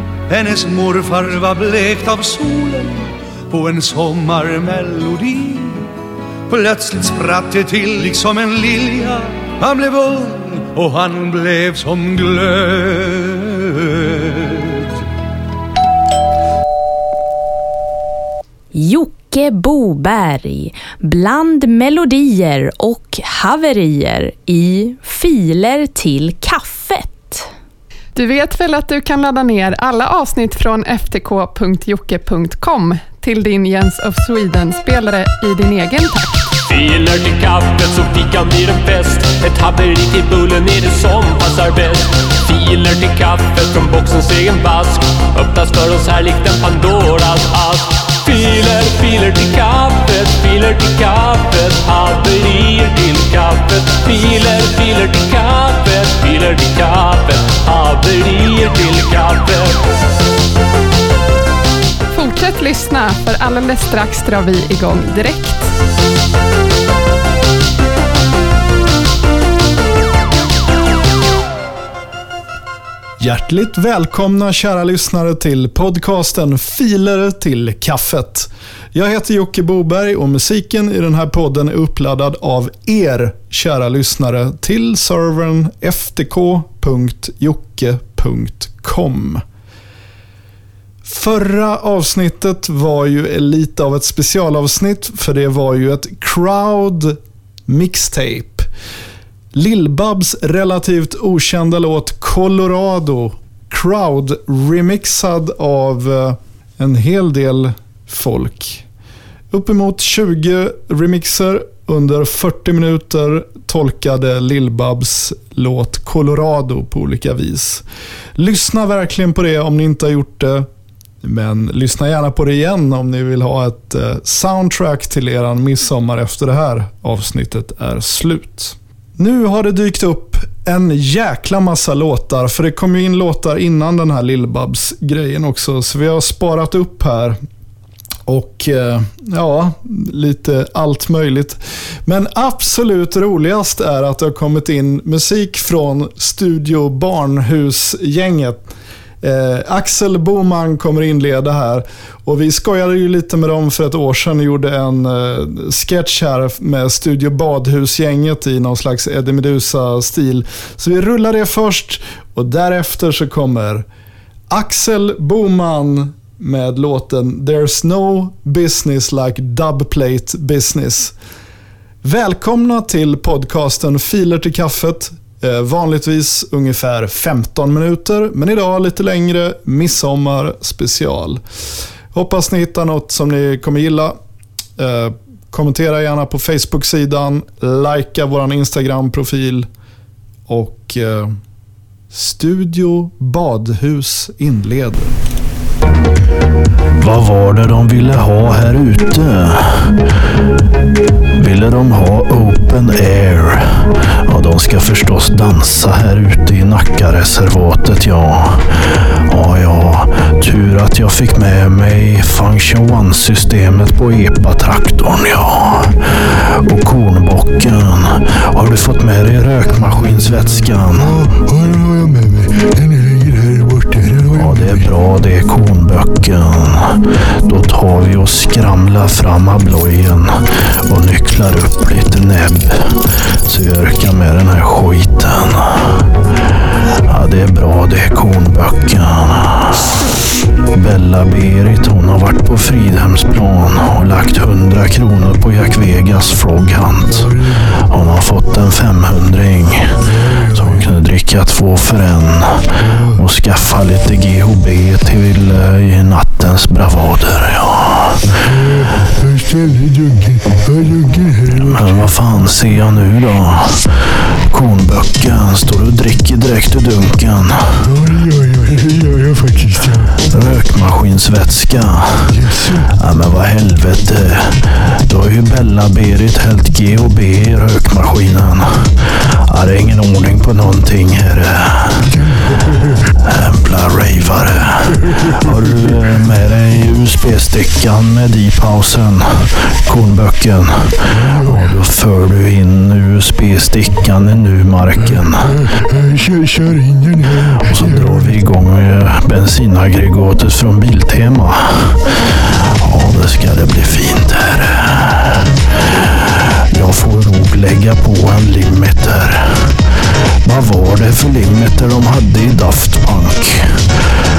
Hennes morfar var blekt av solen på en sommarmelodi. Plötsligt spratt det till liksom en lilja. Han blev ung och han blev som glöd. Jocke Boberg. Bland melodier och haverier i Filer till kaffet. Du vet väl att du kan ladda ner alla avsnitt från ftk.jocke.com till din Jens of Sweden-spelare i din egen takt. Filer till kaffet så fikan blir en fest. Ett haveri till bullen är det som passar bäst. Filer till kaffet från boxens egen vask Öppnas för oss här likt en Pandoras ask Filer, filer till kaffet, filer till kaffet Haverier till kaffet Filer, filer till kaffet, filer till kaffet Haverier till kaffet Fortsätt lyssna, för alldeles strax drar vi igång direkt. Hjärtligt välkomna kära lyssnare till podcasten Filer till kaffet. Jag heter Jocke Boberg och musiken i den här podden är uppladdad av er kära lyssnare till servern ftk.jocke.com. Förra avsnittet var ju lite av ett specialavsnitt för det var ju ett crowd mixtape. Lill-Babs relativt okända låt Colorado crowd-remixad av eh, en hel del folk. Uppemot 20 remixer under 40 minuter tolkade Lill-Babs låt Colorado på olika vis. Lyssna verkligen på det om ni inte har gjort det. Men lyssna gärna på det igen om ni vill ha ett eh, soundtrack till eran midsommar efter det här avsnittet är slut. Nu har det dykt upp en jäkla massa låtar, för det kom ju in låtar innan den här Lill-Babs-grejen också, så vi har sparat upp här. Och eh, ja, lite allt möjligt. Men absolut roligast är att det har kommit in musik från Studio Barnhus-gänget. Eh, Axel Boman kommer inleda här. Och vi skojade ju lite med dem för ett år sedan och gjorde en eh, sketch här med Studio Badhus-gänget i någon slags Eddie Meduza-stil. Så vi rullar det först och därefter så kommer Axel Boman med låten There's no business like dubplate business. Välkomna till podcasten Filer till kaffet. Eh, vanligtvis ungefär 15 minuter, men idag lite längre midsommar special. Hoppas ni hittar något som ni kommer gilla. Eh, kommentera gärna på Facebook-sidan, likea vår Instagram-profil och eh, Studio Badhus inleder. Vad var det de ville ha här ute? Ville de ha open air? Ja, de ska förstås dansa här ute i Nackareservatet, ja. Ja, ja, tur att jag fick med mig Function One-systemet på EPA-traktorn, ja. Och kornbocken. Har du fått med dig rökmaskinsvätskan? Ja, den har jag med mig. Ja, det är bra det, kornböcken. Då tar vi och skramlar fram ablojen och nycklar upp lite näbb. Så vi orkar med den här skiten. Ja, det är bra det, kornböcken. Bella-Berit hon har varit på Fridhemsplan och lagt 100 kronor på Jack Vegas Frog Hunt. Hon har fått en 500 -ing kunde dricka två för en och skaffa lite GHB till eh, i nattens bravader. Ja. Men vad fan ser jag nu då? Kornböcken, står du och dricker direkt ur dunken? Faktiskt. Ja. Rökmaskinsvätska. Yes. Ja men vad helvete. Då har ju Bella-Berit hällt GHB i rökmaskinen. Ja, det är ingen ordning på någonting här. Jävla ravare. Har du med dig USB-stickan med i-pausen? Kornböcken. Då för du in USB-stickan i nu-marken. Kör, kör in den. Och så drar vi igång eh, bensinaggregatet från Biltema. Ja, det ska det bli fint här. Jag får nog lägga på en limiter. Vad var det för limiter de hade i Daft Punk?